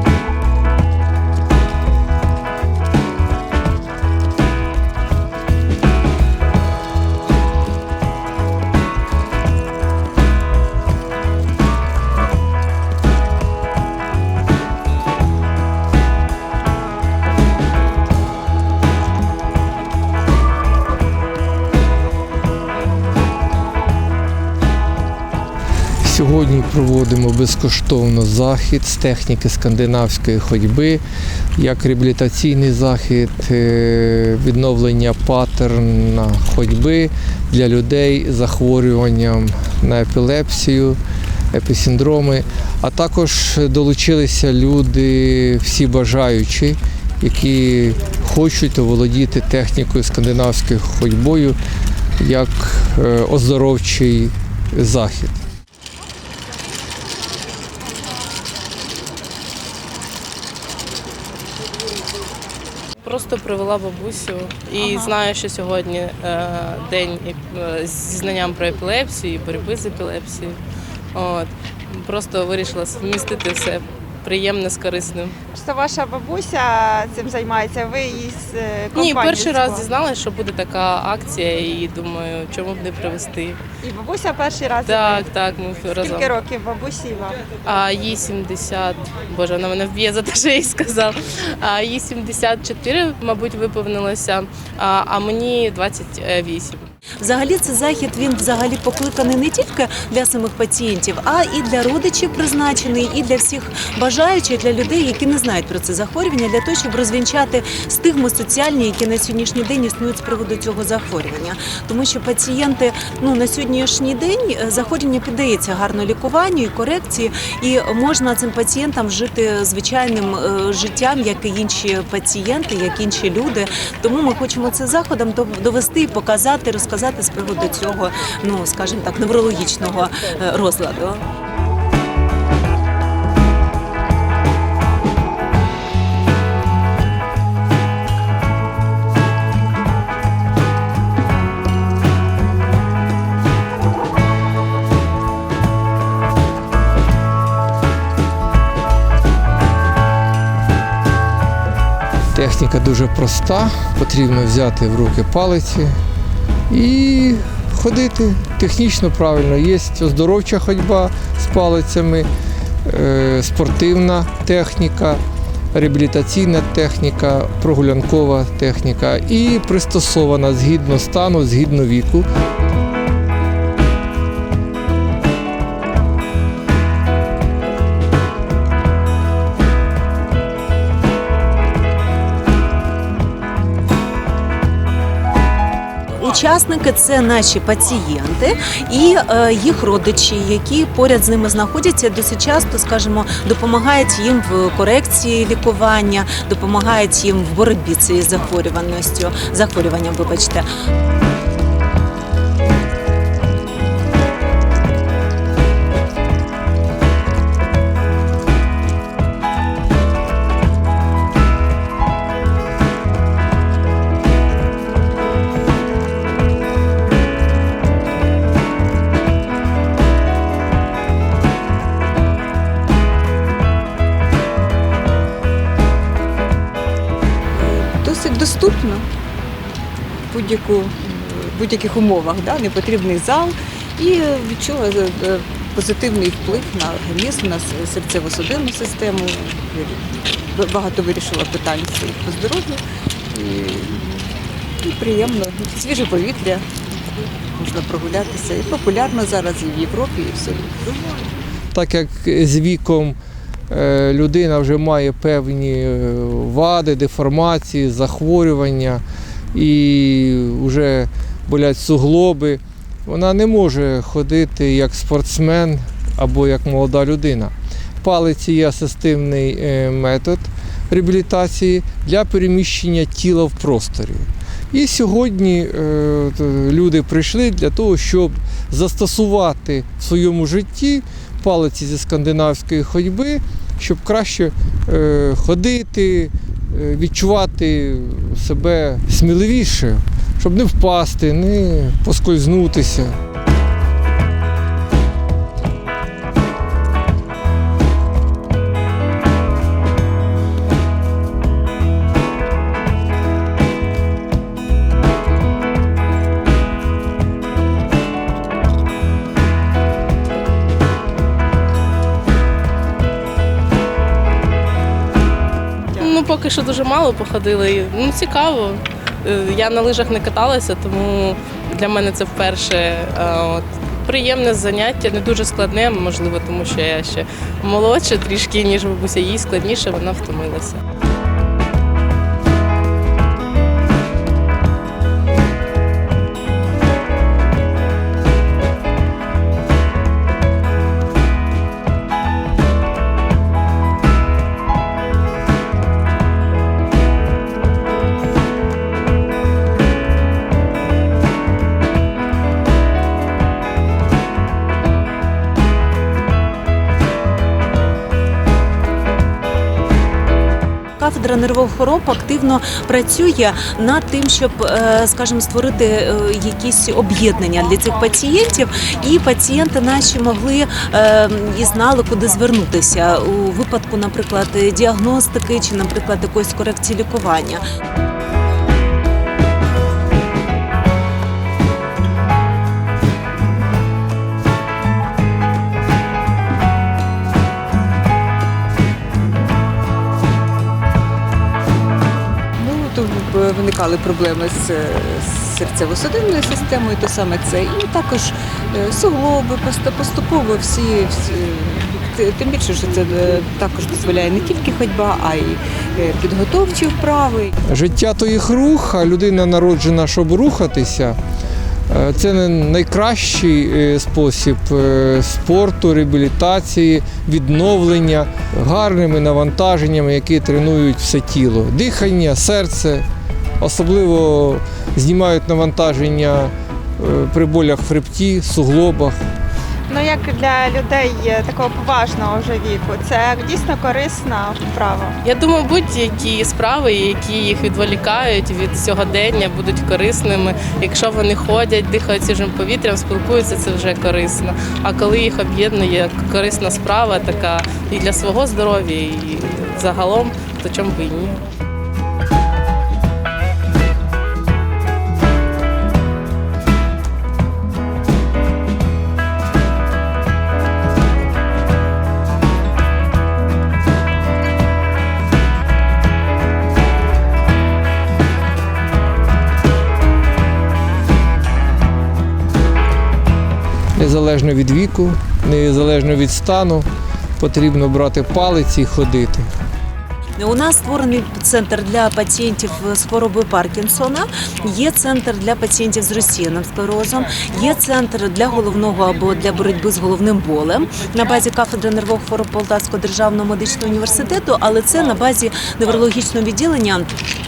Сьогодні проводимо безкоштовно захід з техніки скандинавської ходьби, як реабілітаційний захід, е, відновлення паттерна ходьби для людей з захворюванням на епілепсію, епісиндроми. А також долучилися люди, всі бажаючі, які хочуть оволодіти технікою скандинавською ходьбою як е, оздоровчий захід. Просто привела бабусю і знаю, що сьогодні е, день е, зі знанням про епілепсію і боротьби з епілепсією. От. Просто вирішила вмістити все приємне з корисним. Що ваша бабуся цим займається? Ви її з е, Ні, перший раз дізналася, що буде така акція, і думаю, чому б не привезти. І бабуся перший раз. Так, так, ми разом. Скільки років бабусі вам? А їй 70, боже, вона мене вб'є за те, що я їй сказав. А їй 74, мабуть, виповнилося, а, а мені 28. Взагалі, цей захід він взагалі покликаний не тільки для самих пацієнтів, а і для родичів призначений, і для всіх бажаючих, для людей, які не знають про це захворювання, для того, щоб розвінчати стигми соціальні, які на сьогоднішній день існують з приводу цього захворювання. Тому що пацієнти ну на сьогоднішній день е, захворювання піддається гарно лікуванню і корекції, і можна цим пацієнтам жити звичайним е, життям, як і інші пацієнти, як інші люди. Тому ми хочемо це заходом до- довести і показати, розказати з приводу цього, ну скажімо так, неврологічного е, розладу. Техніка дуже проста, потрібно взяти в руки палиці і ходити технічно правильно. Є оздоровча ходьба з палицями, е, спортивна техніка, реабілітаційна техніка, прогулянкова техніка і пристосована згідно стану, згідно віку. Учасники це наші пацієнти і е, їх родичі, які поряд з ними знаходяться, досить часто, скажімо, допомагають їм в корекції лікування, допомагають їм в боротьбі цією захворюваністю, захворюванням, вибачте. Доступно в будь-яких умовах, да? не потрібний зал. І відчула е, е, позитивний вплив на організм, на серцево-судинну систему. Багато вирішила питань по здоров'ю. І, і приємно, свіже повітря, можна прогулятися. І популярно зараз і в Європі, і в селі. так як з віком людина вже має певні е, вади, деформації, захворювання і вже болять суглоби, вона не може ходити як спортсмен або як молода людина. Палиці є асистивний е, метод реабілітації для переміщення тіла в просторі. І сьогодні е, люди прийшли для того, щоб застосувати в своєму житті палиці зі скандинавської ходьби, щоб краще е, ходити, е, відчувати себе сміливіше, щоб не впасти, не поскользнутися. Поки що дуже мало походили. Ну, цікаво. Е, Я на лижах не каталася, тому для мене це вперше. Е, От. Приємне заняття, не дуже складне, можливо, тому що я ще молодша трішки, ніж бабуся, їй складніше, вона втомилася. Кафедра нервових хвороб активно працює над тим, щоб, е, скажімо, створити е, якісь об'єднання для цих пацієнтів, і пацієнти наші могли е, і знали, куди звернутися у випадку, наприклад, діагностики чи, наприклад, якоїсь корекції лікування. Виникали проблеми з е, серцево-судинною системою, то саме це. І також е, суглоби, поступово всі, всі тим більше, що це е, також дозволяє не тільки ходьба, а й е, підготовчі вправи. Життя то їх рух, а людина народжена, щоб рухатися. Е, Це не найкращий е, спосіб е, спорту, реабілітації, відновлення гарними навантаженнями, які тренують все тіло. Дихання, серце, особливо знімають навантаження е, при болях в хребті, суглобах. Ну як для людей такого поважного вже віку, це дійсно корисна вправа. Я думаю, будь-які справи, які їх відволікають від сьогодення, будуть корисними. Якщо вони ходять, дихають свіжим повітрям, спілкуються, це вже корисно. А коли їх об'єднує корисна справа, така і для свого здоров'я, і загалом, то чому б і ні. Незалежно від віку, незалежно від стану, потрібно брати палиці і ходити. У нас створений центр для пацієнтів з хворобою Паркінсона, є центр для пацієнтів з розсіяним склерозом, є центр для головного або для боротьби з головним болем на базі кафедри нервових хвороб Полтавського державного медичного університету, але це на базі неврологічного відділення.